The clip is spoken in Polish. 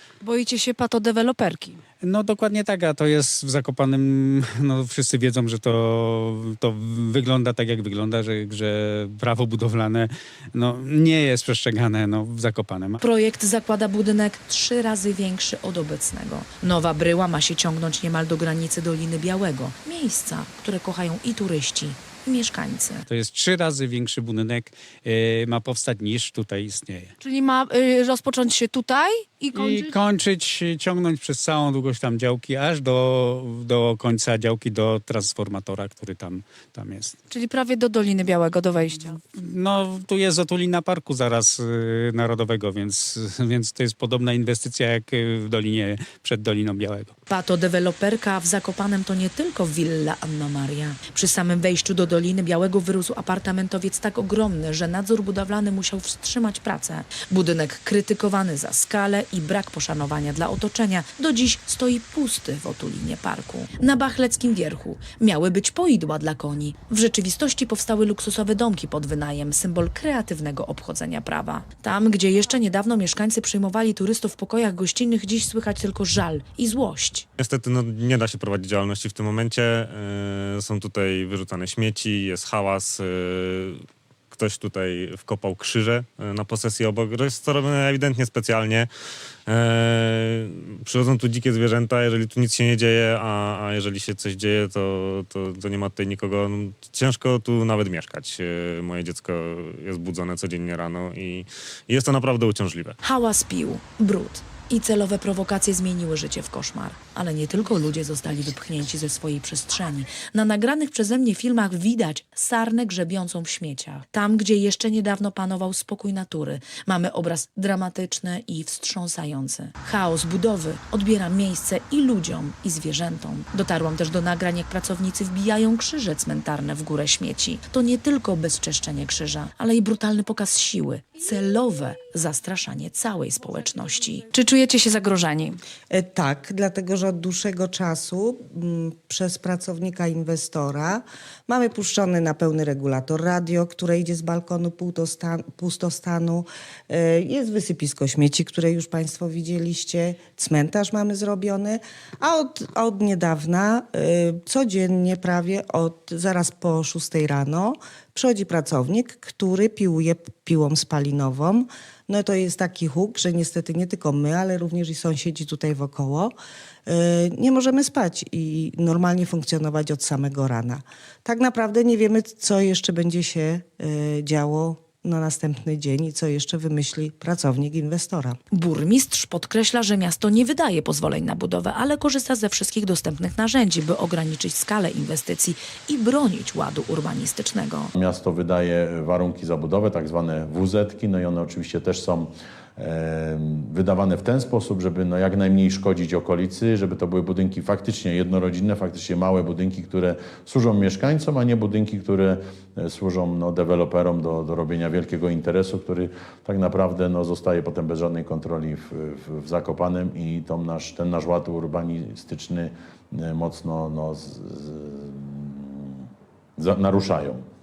Boicie się patodeweloperki. No dokładnie tak, a to jest w Zakopanem, no wszyscy wiedzą, że to, to wygląda tak, jak wygląda, że, że prawo budowlane no, nie jest przestrzegane no, w Zakopanem. Projekt zakłada budynek trzy razy większy od obecnego. Nowa bryła ma się ciągnąć niemal do granicy Doliny Białego. Miejsca, które kochają i turyści, i mieszkańcy. To jest trzy razy większy budynek, e, ma powstać niż tutaj istnieje. Czyli ma y, rozpocząć się tutaj i kończyć... I kończyć, ciągnąć przez całą długość tam działki, aż do, do końca działki, do transformatora, który tam, tam jest. Czyli prawie do Doliny Białego, do wejścia. No, tu jest otulina parku zaraz y, narodowego, więc, więc to jest podobna inwestycja jak y, w Dolinie, przed Doliną Białego. Pato deweloperka w Zakopanem to nie tylko willa Anna Maria. Przy samym wejściu do Doliny Białego wyrósł apartamentowiec tak ogromny, że nadzór budowlany musiał wstrzymać pracę. Budynek krytykowany za skalę i brak poszanowania dla otoczenia do dziś stoi pusty w otulinie parku. Na Bachleckim Wierchu miały być poidła dla koni. W rzeczywistości powstały luksusowe domki pod wynajem, symbol kreatywnego obchodzenia prawa. Tam, gdzie jeszcze niedawno mieszkańcy przyjmowali turystów w pokojach gościnnych, dziś słychać tylko żal i złość. Niestety no, nie da się prowadzić działalności w tym momencie. Yy, są tutaj wyrzucane śmieci, jest hałas. Yy, ktoś tutaj wkopał krzyże yy, na posesji obok. To jest to robione ewidentnie specjalnie. Yy, przychodzą tu dzikie zwierzęta, jeżeli tu nic się nie dzieje, a, a jeżeli się coś dzieje, to, to, to nie ma tutaj nikogo. No, ciężko tu nawet mieszkać. Yy, moje dziecko jest budzone codziennie rano i jest to naprawdę uciążliwe. Hałas pił, brud i celowe prowokacje zmieniły życie w koszmar. Ale nie tylko ludzie zostali wypchnięci ze swojej przestrzeni. Na nagranych przeze mnie filmach widać sarnę grzebiącą w śmieciach. Tam, gdzie jeszcze niedawno panował spokój natury, mamy obraz dramatyczny i wstrząsający. Chaos budowy odbiera miejsce i ludziom, i zwierzętom. Dotarłam też do nagrań, jak pracownicy wbijają krzyże cmentarne w górę śmieci. To nie tylko bezczeszczenie krzyża, ale i brutalny pokaz siły, celowe zastraszanie całej społeczności. Czy czujecie się zagrożeni? E, Tak, dlatego że od dłuższego czasu mm, przez pracownika inwestora mamy puszczony na pełny regulator radio, które idzie z balkonu pustostan- pustostanu. E, Jest wysypisko śmieci, które już Państwo widzieliście. Cmentarz mamy zrobiony, a od, a od niedawna e, codziennie prawie od zaraz po 6 rano przychodzi pracownik, który piłuje piłą spalinową. No to jest taki huk, że niestety nie tylko my, ale również i sąsiedzi tutaj wokoło yy, nie możemy spać i normalnie funkcjonować od samego rana. Tak naprawdę nie wiemy, co jeszcze będzie się yy, działo na następny dzień i co jeszcze wymyśli pracownik inwestora. Burmistrz podkreśla, że miasto nie wydaje pozwoleń na budowę, ale korzysta ze wszystkich dostępnych narzędzi, by ograniczyć skalę inwestycji i bronić ładu urbanistycznego. Miasto wydaje warunki zabudowy, tak zwane WZ-ki, no i one oczywiście też są wydawane w ten sposób, żeby no jak najmniej szkodzić okolicy, żeby to były budynki faktycznie jednorodzinne, faktycznie małe budynki, które służą mieszkańcom, a nie budynki, które e, służą no, deweloperom do, do robienia wielkiego interesu, który tak naprawdę no, zostaje potem bez żadnej kontroli w, w, w Zakopanem i tą nasz, ten nasz ład urbanistyczny e, mocno no, z, z, za, naruszają.